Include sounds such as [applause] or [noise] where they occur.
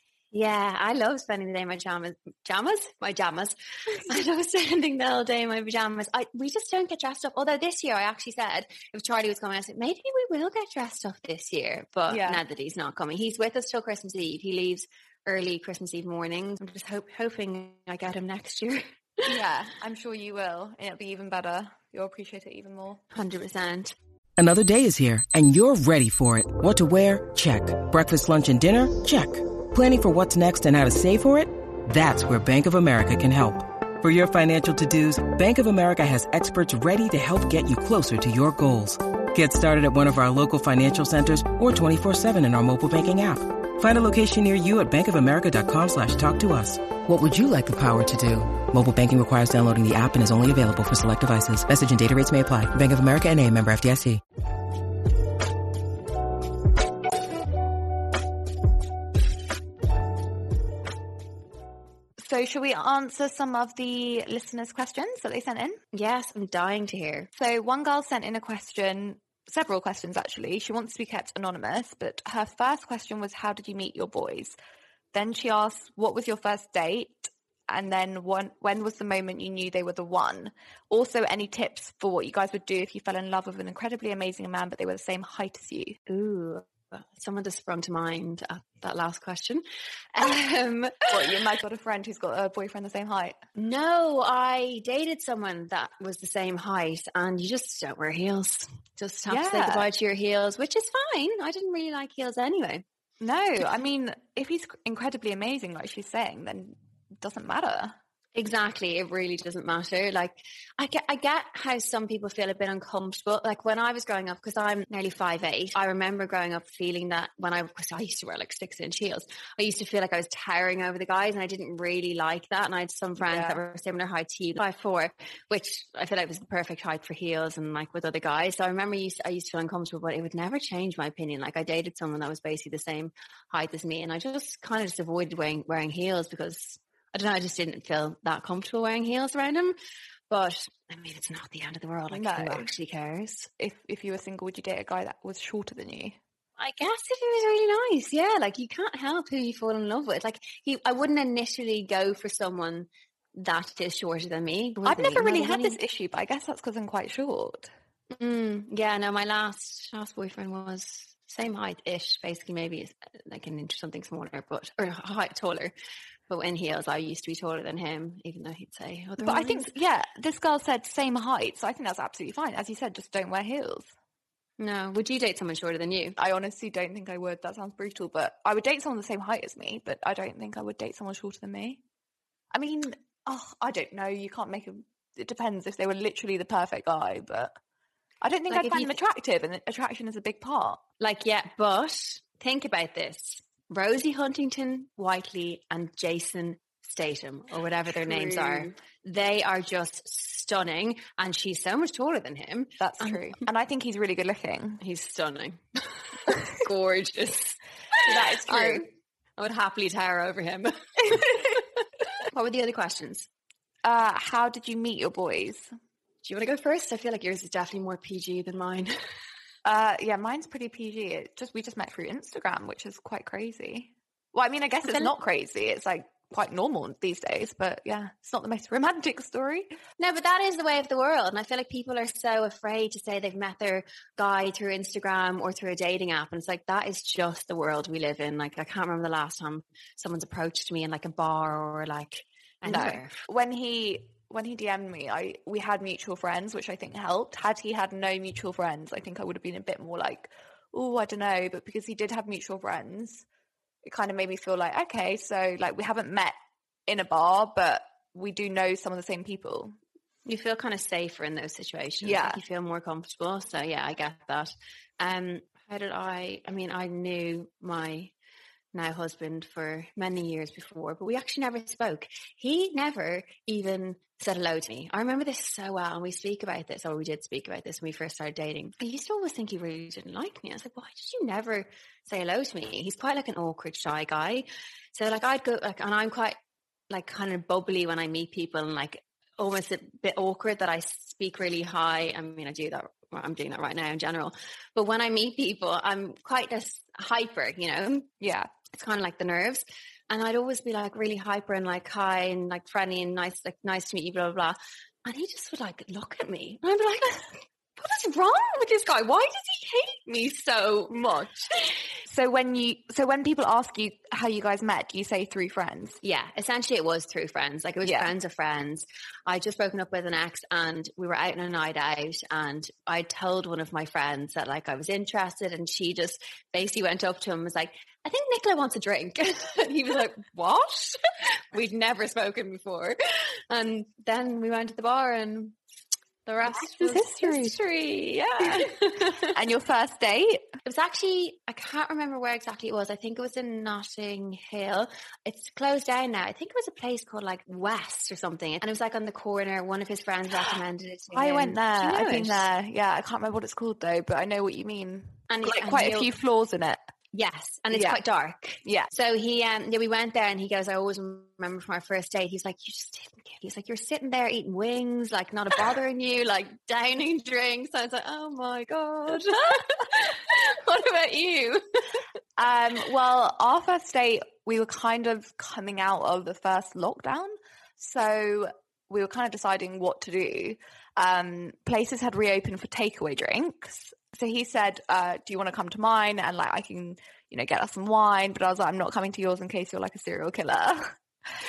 Yeah, I love spending the day in my pajamas. Pajamas? My pajamas. [laughs] I love spending the whole day in my pajamas. I we just don't get dressed up. Although this year I actually said if Charlie was coming, I said maybe we will get dressed up this year. But Yeah. now that he's not coming, he's with us till Christmas Eve. He leaves early Christmas Eve morning. I'm just hope, hoping I get him next year. yeah, [laughs] I'm sure you will. And it'll be even better. You'll appreciate it even more. Hundred percent. Another day is here, and you're ready for it. What to wear? Check. Breakfast, lunch, and dinner? Check. Planning for what's next and how to save for it? That's where Bank of America can help. For your financial to-dos, Bank of America has experts ready to help get you closer to your goals. Get started at one of our local financial centers or 24-7 in our mobile banking app. Find a location near you at bankofamerica.com slash talk to us. What would you like the power to do? Mobile banking requires downloading the app and is only available for select devices. Message and data rates may apply. Bank of America and a member FDIC. So, shall we answer some of the listeners' questions that they sent in? Yes, I'm dying to hear. So, one girl sent in a question, several questions actually. She wants to be kept anonymous, but her first question was, How did you meet your boys? Then she asked, What was your first date? And then one, when was the moment you knew they were the one? Also, any tips for what you guys would do if you fell in love with an incredibly amazing man, but they were the same height as you? Ooh, someone just sprung to mind at that last question. [laughs] Um, What, you might got a friend who's got a boyfriend the same height? no, I dated someone that was the same height, and you just don't wear heels. Just have to say Yeah. goodbye to your heels, which is fine. I didn't really like heels anyway. No, I mean, if he's incredibly amazing, like she's saying, then it doesn't matter. Exactly. It really doesn't matter. Like I get, I get how some people feel a bit uncomfortable. Like when I was growing up, because I'm nearly five eight, I remember growing up feeling that when I, because I used to wear like six inch heels, I used to feel like I was towering over the guys and I didn't really like that. And I had some friends Yeah. that were similar height to you, five four, which I feel like was the perfect height for heels and like with other guys. So I remember I used, I used to feel uncomfortable, but it would never change my opinion. Like I dated someone that was basically the same height as me and I just kind of just avoided wearing, wearing heels because I don't know. I just didn't feel that comfortable wearing heels around him. But I mean, it's not the end of the world. Like, who actually cares? If if you were single, would you date a guy that was shorter than you? I guess if it was really nice, yeah. Like you can't help who you fall in love with. Like he, I wouldn't initially go for someone that is shorter than me. I've never really had any- this issue, but I guess that's because I'm quite short. Mm, yeah, no, my last last boyfriend was same height ish, basically maybe it's, uh, like an inch or something smaller, but or a height taller. But in heels, I used to be taller than him, even though he'd say otherwise. But I think, yeah, this girl said same height, so I think that's absolutely fine. As you said, just don't wear heels. no. Would you date someone shorter than you? I honestly don't think I would. That sounds brutal, but I would date someone the same height as me, but I don't think I would date someone shorter than me. I mean, oh, I don't know. You can't make a. It depends if they were literally the perfect guy, but I don't think Like, I'd find you them attractive, and attraction is a big part. Like, yeah, but think about this: Rosie Huntington, Whiteley, and Jason Statham, or whatever their names are. They are just stunning, and she's so much taller than him. That's true, and I think he's really good looking. He's stunning, [laughs] gorgeous. That is I, true. I would happily tower over him. [laughs] [laughs] what were the other questions? Uh, how did you meet your boys? Do you want to go first? I feel like yours is definitely more PG than mine. Uh, yeah, mine's pretty PG. It just we just met through Instagram, which is quite crazy. Well, I mean, I guess it's not crazy. It's like quite normal these days, but yeah, it's not the most [laughs] romantic story. No, but that is the way of the world. And I feel like people are so afraid to say they've met their guy through Instagram or through a dating app. And it's like, that is just the world we live in. Like, I can't remember the last time someone's approached me in like a bar or like anywhere. When he when he DM'd me, I we had mutual friends, which I think helped. Had he had no mutual friends, I think I would have been a bit more like, oh, I don't know. But because he did have mutual friends, it kind of made me feel like, okay, so like we haven't met in a bar, but we do know some of the same people. You feel kind of safer in those situations. Yeah. Like you feel more comfortable. So yeah, I get that. Um, how did I, I mean, I knew my now husband for many years before, but we actually never spoke. He never even said hello to me. I remember this so well. And we speak about this, or we did speak about this when we first started dating. I used to always think he really didn't like me. I was like, why did you never say hello to me? He's quite like an awkward, shy guy. So like I'd go like, and I'm quite like kind of bubbly when I meet people and like almost a bit awkward that I speak really high. I mean, I do that. I'm doing that right now in general. But when I meet people, I'm quite this hyper, you know, Yeah. It's kind of like the nerves. And I'd always be like really hyper and like hi and like friendly and nice, like nice to meet you, blah, blah, blah. And he just would like look at me and I'd be like, [laughs] what is wrong with this guy? Why does he hate me so much? So when you so when people ask you how you guys met, you say through friends? Yeah, essentially it was through friends. Like it was Yeah. friends of friends. I just broken up with an ex and we were out on a night out and I told one of my friends that like I was interested and she just basically went up to him and was like, I think Nicola wants a drink. and [laughs] he was like, What? [laughs] We'd never spoken before. And then we went to the bar and the rest is was history. history. Yeah. [laughs] And your first date? It was actually, I can't remember where exactly it was. I think it was in Notting Hill. It's closed down now. I think it was a place called like West or something. And it was like on the corner. One of his friends recommended it to I him. went there. You know I've been there. Yeah, I can't remember what it's called though, but I know what you mean. And, Like and quite a few floors in it. Yes. And it's Yeah. quite dark. Yeah. So he, um, yeah, we went there and he goes, I always remember from our first date, he's like, you just didn't get, he's like, you're sitting there eating wings, like not a bothering you, like downing drinks. I was like, oh my God. [laughs] what about you? Um, well, our first date, we were kind of coming out of the first lockdown. So we were kind of deciding what to do. Um, places had reopened for takeaway drinks. So he said, uh, do you want to come to mine? And like, I can, you know, get us some wine. But I was like, I'm not coming to yours in case you're like a serial killer.